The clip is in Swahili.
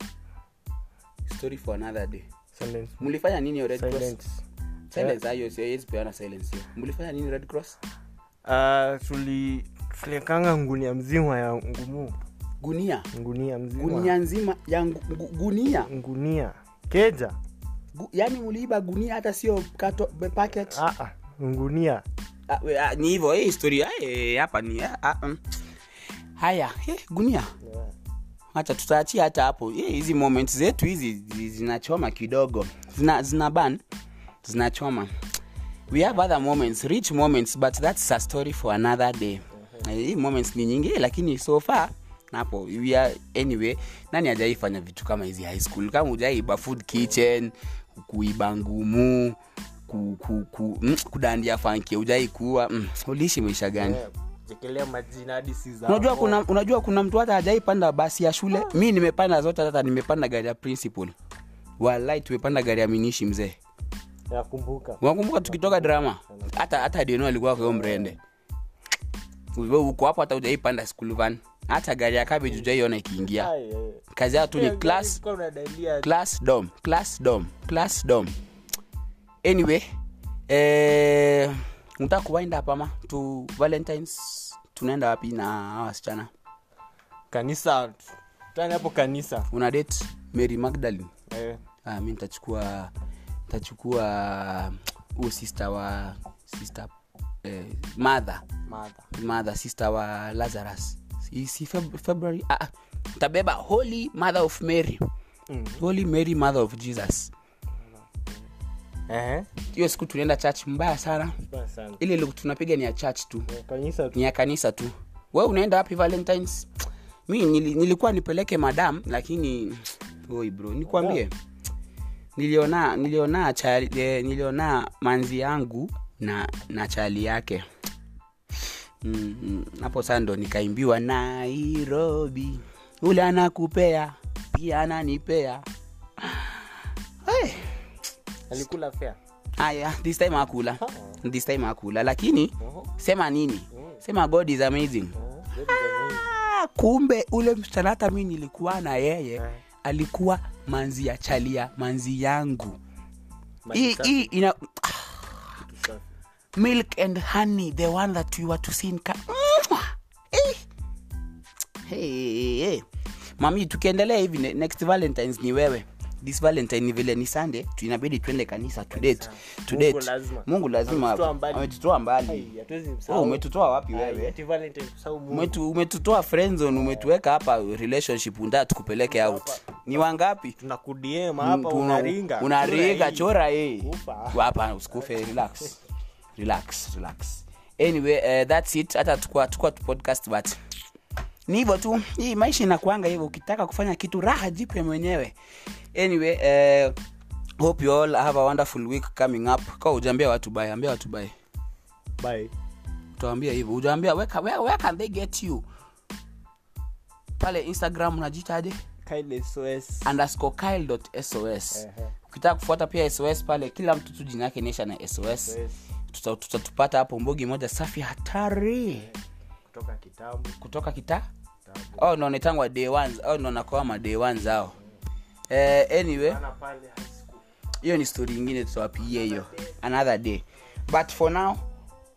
story for another day silence. mlifanya nini hiyo red cross Silence. silence hayo siwezi peana silence hiyo mlifanya nini red cross Ah, tuli tuliekanga ngunia mzima ya ngumu gunia ngunia mzima gunia nzima ya ngu- ngu- gunia ngunia keja Gu, yani mliiba gunia hata sio kato be- packet ah, ah, ngunia Ah, we- ah, ni hivyo hii historia eh, hapa ni ah, ah, mm. haya eh, gunia hacha tutaachia hata hapo Eh, hizi moment zetu hizi zi- zinachoma kidogo zina, zina ban zinachoma we have other moments rich moments but that's a story for another day Na hii moments ni nyingi eh, lakini so far napo we are, anyway nani hajaifanya vitu kama hizi high school kama hujaiba food kitchen kuiba ngumu ku, ku, ku, mm, kudandia fanki hujaikuwa mm, uliishi maisha gani jekelea majina hadi si za unajua kuna unajua kuna mtu hata hajaipanda basi ya shule mi nimepanda zote hata nimepanda gari ya principal walai tumepanda gari ya minishi mzee nakumbuka unakumbuka tukitoka drama hata hata deno alikuwa kwao mrende Wewe uko hapo hata ujaipanda school van hata gari ya cabbage ujaiona ikiingia eh. kazi yao tu ni class class dom class dom class dom anyway eh, mtaka kuwainda hapama tu valentines tunaenda wapi na hawa wasichana kanisa tani hapo kanisa una date mary magdalene eh, ah, mi nitachukua nitachukua huu sister wa sister eh, mother madha mother sister wa lazarus si, si Feb- february ah, ah, tabeba holy mother of mary Mm. holy mary mother of jesus eh, hiyo siku tulienda church mbaya sana ile ile tunapiga ni ya church tu Eh, kanisa tu ni ya kanisa tu we unaenda wapi valentines mi nili, nilikuwa nipeleke madam lakini oi bro nikwambie niliona niliona chali, eh, niliona manzi yangu na na chali yake Mm, mm, hapo saa ndo nikaimbiwa nairobi ule anakupea pia ananipea hey alikula fea haya this time hakula this time hakula lakini sema nini sema god is amazing Eh, Ah, kumbe ule msichana hata mi nilikuwa na yeye Eh. alikuwa manzi ya chalia manzi yangu hii hii ina ah, milk and honey the one that you were to see in ka Mwah! Eh. Hey, hey, hey. mami tukiendelea hivi ne- next valentines ni wewe this valentine ni vile ni sunday tu- inabidi tuende kanisa tudate tudate Mungu lazima. mungu lazima Ametutoa mbali. ametutoa mbali Wewe Oh, umetutoa wapi wewe Umetu- umetutoa friendzone umetuweka hapa relationship ndaa tukupeleke out ni wangapi tunakudiema hapa Tuna- unaringa unaringa chora hii Kufa. hapa usikufe relax relax relax anyway uh, that's it hata tukua tukua tu podcast but ni hivyo tu hii maisha inakuanga hivyo ukitaka kufanya kitu raha jipya mwenyewe anyway uh, hope you all have a wonderful week coming up ka ujaambia watu bye ambia watu bye Bye. utawambia hivyo ujaambia weka where, where can they get you pale instagram unajitaje Kyle SOS. underscore kyle sos ukitaka kufuata pia sos pale kila mtu tu jina yake inaisha na sos Tuta- tutatupata hapo mbogi moja safi hatari kutoka kitambo kutoka kita au naonetangwa day ones au naonakoama day ones ao eh, anyway Sana pale high school. hiyo ni story ingine tutawapigia hiyo another day but for now